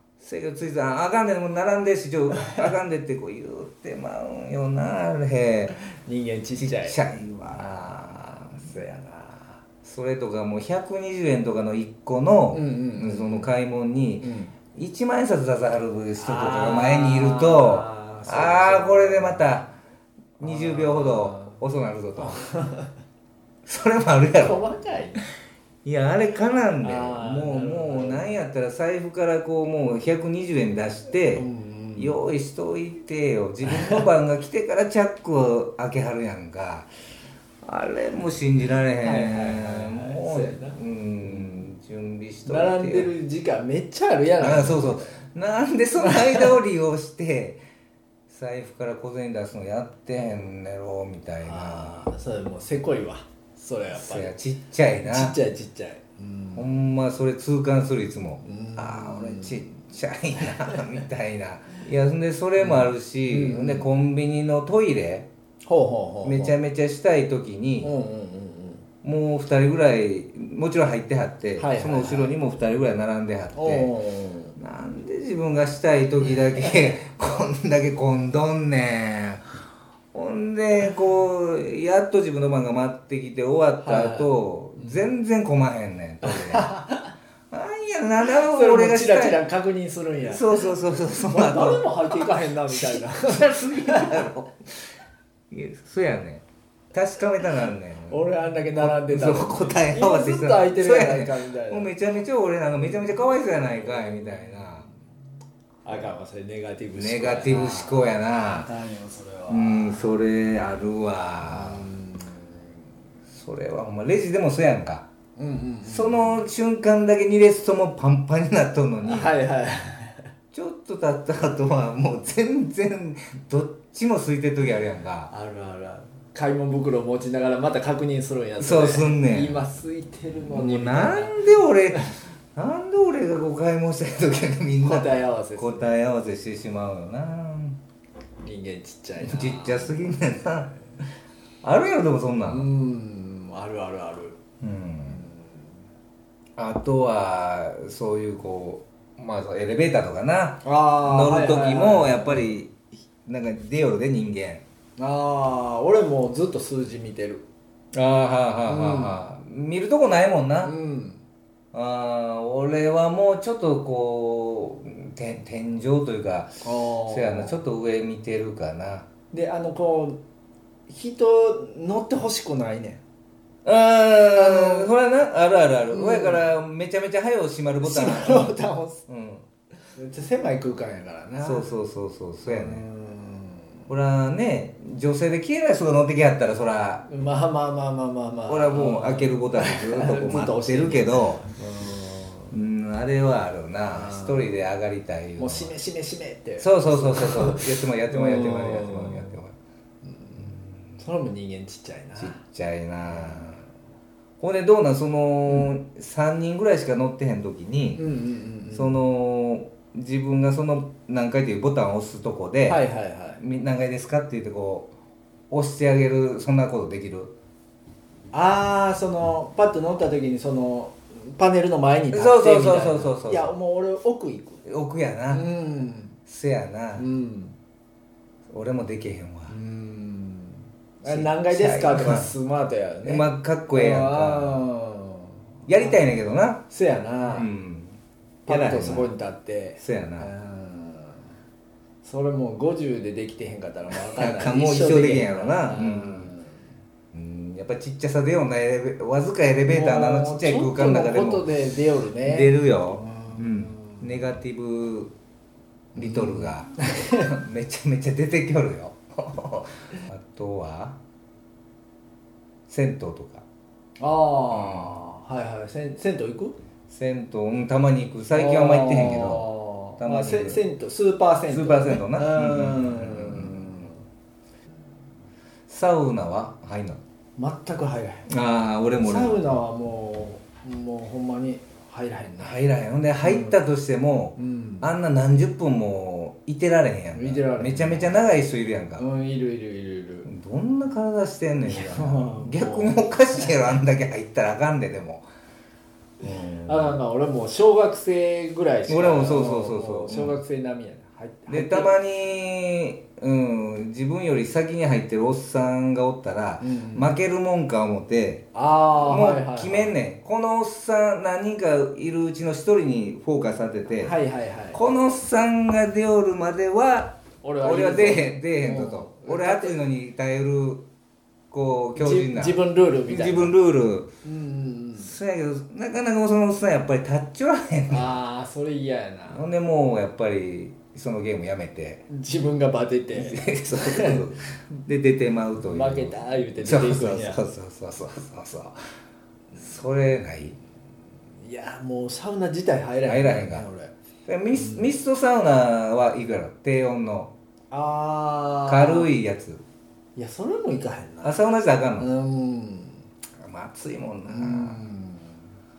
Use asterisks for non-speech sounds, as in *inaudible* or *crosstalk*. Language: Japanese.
制御ついてたああかんでもう並んでしちょあかんでってこう言うてまうんよなあれ人間ちっちゃいちっちゃいわああそうやなそれとかもう120円とかの1個うの、んうんうんその買い物にうん1万円札出さはる人とかがあー前にいるとあーそうああそうこれでまた20秒ほど遅なるぞと *laughs* それもあるやろ細かい *laughs* いやあれかなんであーもうなるほどもうなんやったら財布からこうもう120円出して、うんうん用意しといてよ自分の番が来てからチャックを開けはるやんか *laughs* あれも信じられはいはいはへんいはいもそううやなうん準備しといてよ並んでる時間めっちゃあるやあなそうそうなんでその間を利用して財布から小銭出すのやってへんねろみたいなああそれもうせこいわそれやっぱそりやちっちゃいなちっちゃいちっちゃいうんほんまそれ痛感するいつもうんああ俺ちっちゃいなみた *laughs* いないやほんでそれもあるし、うんほんでコンビニのトイレほうほうほうほうめちゃめちゃしたい時にうんうんうんもう2人ぐらいもちろん入ってはっはて、いはいはいその後ろにも2人ぐらい並んではってうんおーなんで自分がしたい時 *laughs* だけこんだけ混んどんねんほんでこうやっと自分の番が待ってきて終わった後、全然困まへんねんトイレ *laughs* なんやなんだろうそれ俺もがチしラチたいラ確認するんやそうそうそうそ *laughs* うそうあれ誰も入っていかへんなみたいな辛すぎるやろいやそうやねん確かめたなんねん俺あんだけ並んでたのにそう答え合わせずっとの空いてるやないかみそうたやねんいもうなめちゃめちゃ俺なんかめちゃめちゃ可哀想やないかいみたいなあかんわそれネガティブ思考ネやなガティブ思考やあなかんよそれはうんそれあるわそれはほんまレジでもそうやんかうんうんその瞬間だけ2列ともパンパンになっとんのうんにはいはいちょっと経った後はもう全然どっちも空いてる時あるやんかあるあるある買い物袋を持ちながらまた確認するんやそうれすんねん今空いてるものうになんで俺なんで俺がこう買い物したい時だけみんな答え合わせする答え合わせしてしまうよな人間ちっちゃいなちっちゃすぎんねんなあるやろでもそんなんうんあるあるあるうんあとはそういうこうまあエレベーターとかな乗あーる時はいはいもはいやっぱりなんか出よるで人間ああ俺もうずっと数字見てるああはあはああ見るとこないもんな、うんああ俺はもうちょっとこうて天井というかそそやなちょっと上見てるかなであのこう人乗ってほしくないねあーあのほらなあるあるある、うん上からめちゃめちゃ早う閉まるんボタンボタン押すうん *laughs* めっちゃ狭い空間やからなそうそうそうそうそうやね、ねほらね女性で綺麗な人が乗ってきはったらそらまあまあまあまあまあまあ俺はもう開けるボタンで *laughs* ずっとこずうっと待押っしててるけどううんあれはあるなあー一人で上がりたいんよもうしめしめしめってそうそうそうそう *laughs* そうやってもらうやってもらうやってもうんらうやってもらうやってもらうそれも人間ちっちゃいなちっちゃいなほんでどうなんその、3人ぐらいしか乗ってへん時にうん、うんうんうんその自分がその何回というボタンを押すとこで、はいはいはいみ何回ですかって言ってこう押してあげるそんなことできるああそのパッと乗った時にそのパネルの前に立ってそうそうみたいなそうそうそうそういやもう俺奥行く奥やうな、んせやな、うん俺もできへんわう、んあれ何階ですかとかスマートやよねまあかっこええやんあかーやりたいねんけどなせやな、うんパやらッへんとわそこに立ってせやうなんそれもう50でできてへんかったらもうあかんなんなかいもう一生できへんやろうなうんんうんやっぱちっちゃさでようなエレベわずかエレベーターのあのちっちゃい空間の中でちょっとのこともで出よるね出るよ、ううんん、ネガティブリト *laughs* ルがめちゃめちゃ出てきょるよあとは銭湯とかああはいはいせん銭湯行く銭湯、うん、たまに行く最近はあんま行ってへんけどどたまに行く銭湯スーパー銭湯スーパー銭湯なうんうんうんうんうんサウナは入んの全く入らへんああ俺も俺サウもナはもうもうほんまに入らへんな、入らへんほんで入ったとしてもう、ん、あんな何十分もいてられへんやんかいてられへんめちゃめちゃ長い人いるやんか、うん、いるいるいるいるどんな体してんねんいや逆もおかしいやろあんだけ入ったらあかんででも、うんあかんあかん俺もう小学生ぐらいしか俺もそうそうそうそうも小学生並みやな入ってで入ってたまに、うん、自分より先に入ってるおっさんがおったら、うん負けるもんか思ってああもはいはいう決めんねん、このおっさん何人かいるうちの一人にフォーカス当てて、はいはいはいこのおっさんが出おるまでは俺俺はは出えへん出えへんととうん俺暑いのに耐えるこう強じ靭な自分ルールみたいな自分ルールうんうんうんそやけどなかなかそのおっさんやっぱり立っちょらへんああそれ嫌やなほんでもうやっぱりそのゲームやめて *laughs* 自分がバテてそうそうそうで出てまうという負けたー言うて出そうていくそんうやそうそうそうそうそうそれないいやもうサウナ自体入らへん入らへんか俺でミスミストサウナはいくら低温のああ軽いいやついやそれもいかへんなあサウナじゃあかんのうんまあ暑いもんな、うん